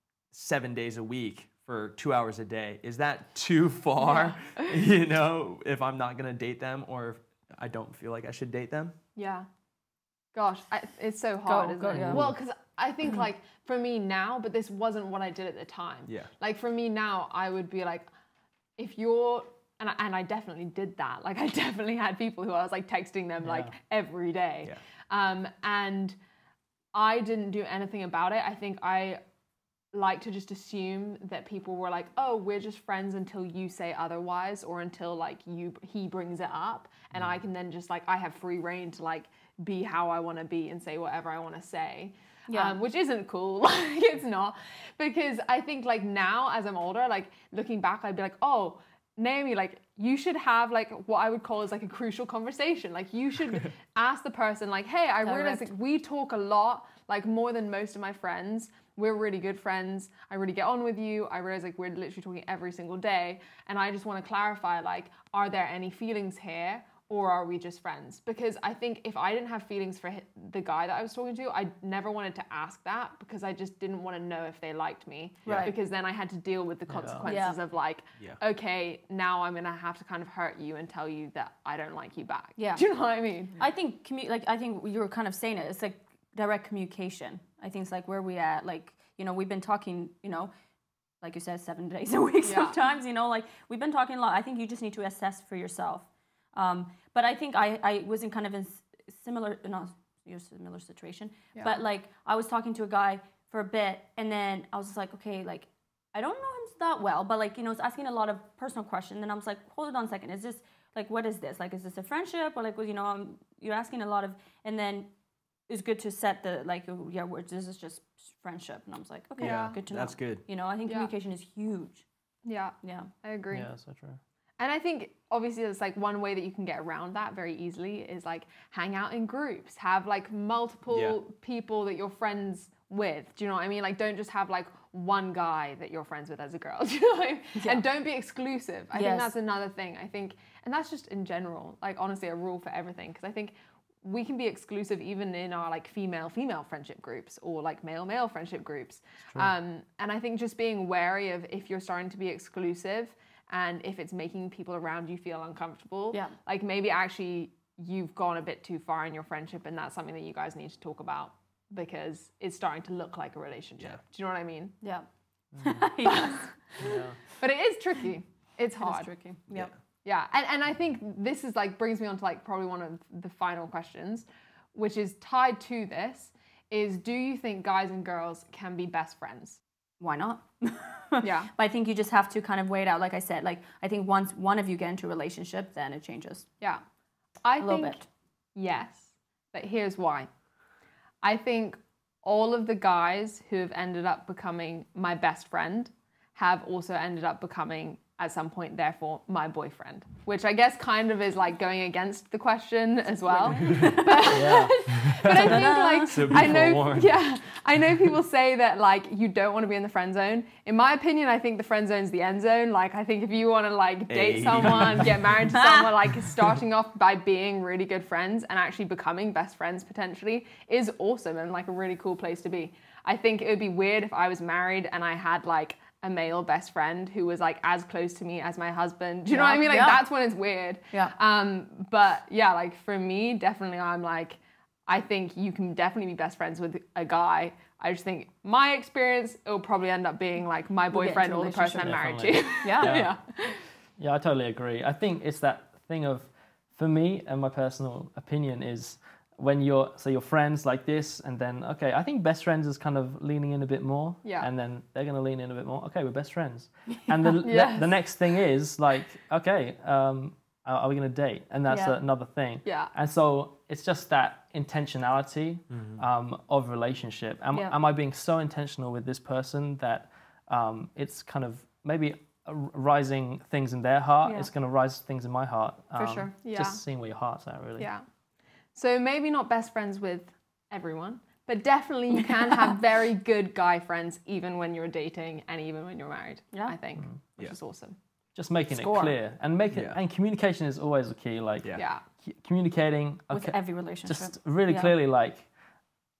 seven days a week for two hours a day, is that too far? you know, if I'm not going to date them or if I don't feel like I should date them? Yeah. Gosh, I, it's so hard, isn't go, it? yeah. Well, because I think like for me now, but this wasn't what I did at the time. Yeah. Like for me now, I would be like, if you're, and I, and I definitely did that. Like I definitely had people who I was like texting them like every day. Yeah. Um, and I didn't do anything about it. I think I like to just assume that people were like, "Oh, we're just friends until you say otherwise, or until like you he brings it up, and I can then just like I have free reign to like be how I want to be and say whatever I want to say." Yeah. Um, which isn't cool. like it's not because I think like now as I'm older, like looking back, I'd be like, "Oh." Naomi, like you should have like what I would call as like a crucial conversation. Like you should ask the person, like, hey, I realize like we talk a lot, like more than most of my friends. We're really good friends. I really get on with you. I realize like we're literally talking every single day. And I just want to clarify, like, are there any feelings here? Or are we just friends? Because I think if I didn't have feelings for the guy that I was talking to, I never wanted to ask that because I just didn't want to know if they liked me. Right. Because then I had to deal with the consequences Yeah. of like, Yeah. okay, now I'm gonna have to kind of hurt you and tell you that I don't like you back. Yeah. Do you know what I mean? I think commu- like I think you were kind of saying it. It's like direct communication. I think it's like where we at. Like you know we've been talking. You know, like you said, seven days a week Yeah. sometimes. You know, like we've been talking a lot. I think you just need to assess for yourself. Um, but I think I I was in kind of a similar not your similar situation. But like I was talking to a guy for a bit, and then I was just like, okay, like I don't know him that well, but like you know, it's asking a lot of personal questions. And I was like, hold on a second, is this like what is this? Like, is this a friendship or like you know, um, you're asking a lot of, and then it's good to set the like, oh, yeah, we're, this is just friendship. And I was like, okay, Yeah. good to know. That's good. You know, I think Yeah. communication is huge. Yeah, Yeah. I agree. Yeah, so true. And I think obviously there's like one way that you can get around that very easily is like hang out in groups, have like multiple Yeah. people that you're friends with. Do you know what I mean? Like don't just have like one guy that you're friends with as a girl. Do you know what I mean? And don't be exclusive. I think that's another thing. I think and that's just in general, like honestly a rule for everything because I think we can be exclusive even in our like female female friendship groups or like male male friendship groups um, and i think just being wary of if you're starting to be exclusive and if it's making people around you feel uncomfortable Yeah. like maybe actually you've gone a bit too far in your friendship and that's something that you guys need to talk about because it's starting to look like a relationship Yeah. do you know what i mean Yeah. Mm. yes. but it is tricky it's hard is tricky. Yep. yeah, and, and I think this is like brings me on to like probably one of the final questions, which is tied to this, is do you think guys and girls can be best friends? Why not? Yeah. But I think you just have to kind of wait out. Like I said, like I think once one of you get into a relationship, then it changes Yeah. I a little think bit. yes, but here's why. I think all of the guys who have ended up becoming my best friend have also ended up becoming at some point, therefore, my boyfriend. Which I guess kind of is like going against the question as well. Yeah. But I think like So I know, forewarned. yeah, I know people say that like you don't want to be in the friend zone. In my opinion, I think the friend zone's the end zone. Like I think if you want to like date Hey. someone, get married to someone, like starting off by being really good friends and actually becoming best friends potentially is awesome and like a really cool place to be. I think it would be weird if I was married and I had like a male best friend who was like as close to me as my husband. Do you know what I mean? Like Yeah. that's when it's weird. Yeah. Um, but yeah, like for me, definitely, I'm like, I think you can definitely be best friends with a guy. I just think my experience, it'll probably end up being like my boyfriend or the person I'm married to. Yeah. Yeah. yeah. Yeah, I totally agree. I think it's that thing of, for me and my personal opinion is when you're so you're friends like this, and then okay, I think best friends is kind of leaning in a bit more, Yeah. and then they're gonna lean in a bit more. Okay, we're best friends, and the the, Yes. the next thing is like, okay, um, are, are we gonna date? And that's Yeah. another thing. Yeah. And so it's just that intentionality um, of relationship. Am, Yeah. am I being so intentional with this person that um, it's kind of maybe uh, rising things in their heart? Yeah. It's going to rise things in my heart. For Um, sure. Yeah. Just seeing where your heart's at, really. Yeah. So maybe not best friends with everyone, but definitely you can have very good guy friends even when you're dating and even when you're married. Yeah. I think, mm-hmm. which Yeah. is awesome. Just making Score. it clear and making Yeah. and communication is always a key. Like Yeah. Yeah. c- communicating. With every relationship. just really Yeah. clearly like,